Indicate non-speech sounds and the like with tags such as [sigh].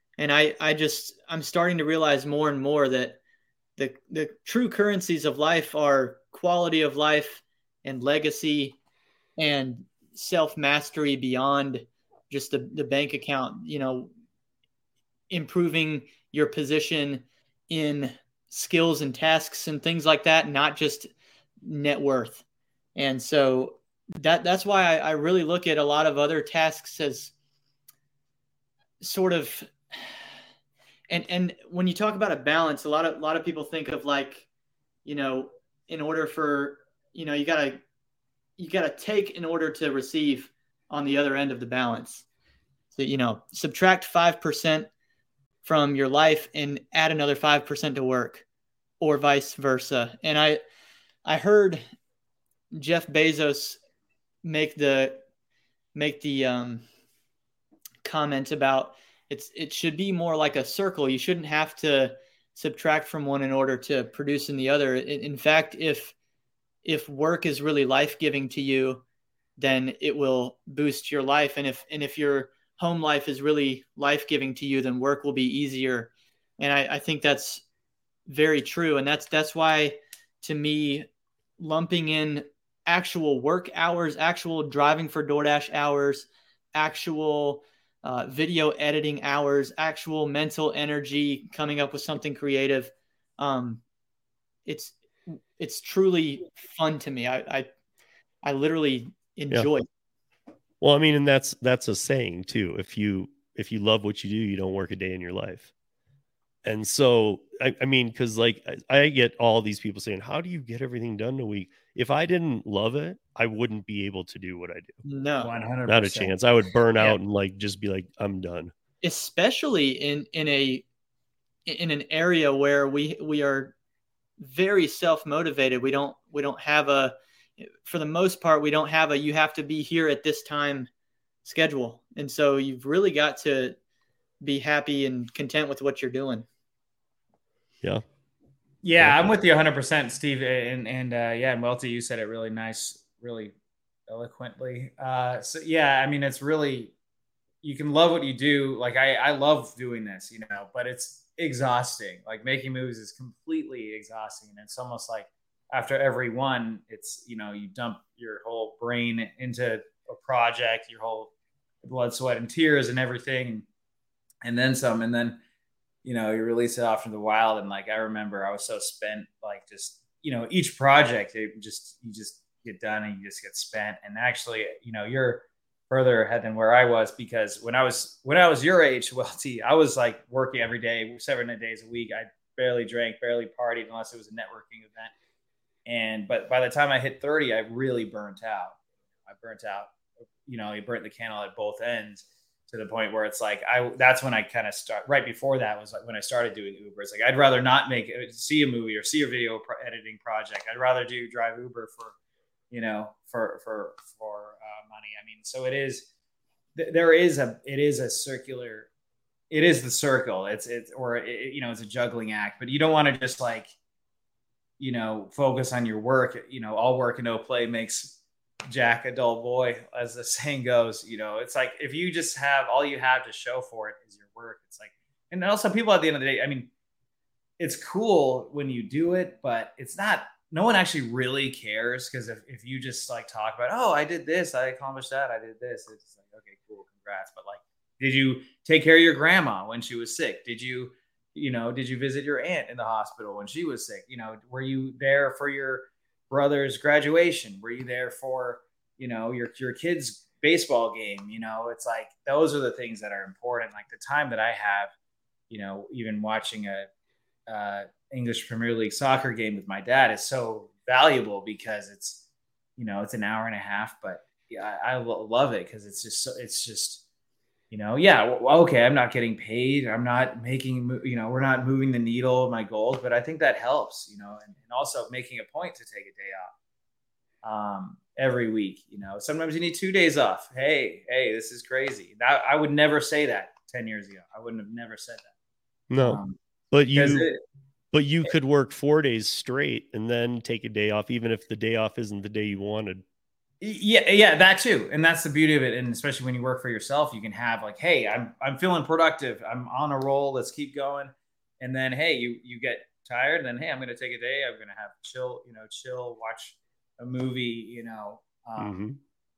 And i i just i'm starting to realize more and more that the the true currencies of life are quality of life and legacy and self mastery beyond just the, the bank account, you know, improving your position in skills and tasks and things like that, not just net worth. And so that that's why I, I really look at a lot of other tasks as sort of and and when you talk about a balance, a lot of a lot of people think of like, you know, in order for you know, you gotta you gotta take in order to receive on the other end of the balance. So, you know, subtract 5% from your life and add another 5% to work or vice versa. And I, I heard Jeff Bezos make the, make the, um, comment about it's, it should be more like a circle. You shouldn't have to subtract from one in order to produce in the other. In fact, if, if work is really life-giving to you, then it will boost your life. And if and if your home life is really life-giving to you, then work will be easier. And I, I think that's very true. And that's that's why to me, lumping in actual work hours, actual driving for DoorDash hours, actual uh, video editing hours, actual mental energy, coming up with something creative. Um, it's it's truly fun to me. I I, I literally enjoy. Yeah. Well, I mean, and that's that's a saying too. If you if you love what you do, you don't work a day in your life. And so, I, I mean, because like I, I, get all these people saying, "How do you get everything done in a week?" If I didn't love it, I wouldn't be able to do what I do. No, 100%. not a chance. I would burn out and like just be like, "I'm done." Especially in in a in an area where we we are very self motivated. We don't we don't have a for the most part, we don't have a you have to be here at this time schedule. And so you've really got to be happy and content with what you're doing. Yeah. Yeah, I'm with you 100%, Steve. And, and uh, yeah, and Welte, you said it really nice, really eloquently. Uh, so, yeah, I mean, it's really, you can love what you do. Like, I, I love doing this, you know, but it's exhausting. Like, making movies is completely exhausting. And it's almost like, after every one, it's you know you dump your whole brain into a project, your whole blood, sweat, and tears, and everything, and then some, and then you know you release it off into the wild. And like I remember, I was so spent, like just you know each project, it just you just get done and you just get spent. And actually, you know you're further ahead than where I was because when I was when I was your age, [laughs] well, T, I was like working every day, seven days a week. I barely drank, barely partied unless it was a networking event. And but by the time I hit 30, I really burnt out. I burnt out, you know, you burnt the candle at both ends to the point where it's like I that's when I kind of start right before that was like when I started doing Uber. It's like I'd rather not make see a movie or see a video editing project. I'd rather do drive Uber for you know for for for money. I mean, so it is there is a it is a circular it is the circle. It's it's or it, you know it's a juggling act, but you don't want to just like you know, focus on your work. You know, all work and no play makes Jack a dull boy, as the saying goes. You know, it's like if you just have all you have to show for it is your work. It's like, and also people at the end of the day, I mean, it's cool when you do it, but it's not. No one actually really cares because if, if you just like talk about, oh, I did this, I accomplished that, I did this, it's like, okay, cool, congrats. But like, did you take care of your grandma when she was sick? Did you, you know, did you visit your aunt in the hospital when she was sick? You know, were you there for your brother's graduation? Were you there for, you know, your your kid's baseball game? You know, it's like those are the things that are important. Like the time that I have, you know, even watching a uh, English Premier League soccer game with my dad is so valuable because it's, you know, it's an hour and a half, but yeah, I, I love it because it's just so, it's just, you know, yeah, well, okay, I'm not getting paid, I'm not making, you know, we're not moving the needle of my goals, but I think that helps, you know, and, and also making a point to take a day off um, every week. You know, sometimes you need two days off. Hey, hey, this is crazy. That, I would never say that ten years ago. I wouldn't have never said that. No, Um, but you, it- but you could work four days straight and then take a day off, even if the day off isn't the day you wanted. Yeah, yeah, that too. And that's the beauty of it. And especially when you work for yourself, you can have like, hey, I'm I'm feeling productive. I'm on a roll. Let's keep going. And then hey, you you get tired, and then hey, I'm gonna take a day. I'm gonna have chill, you know, chill, watch a movie, you know, um, Mhm.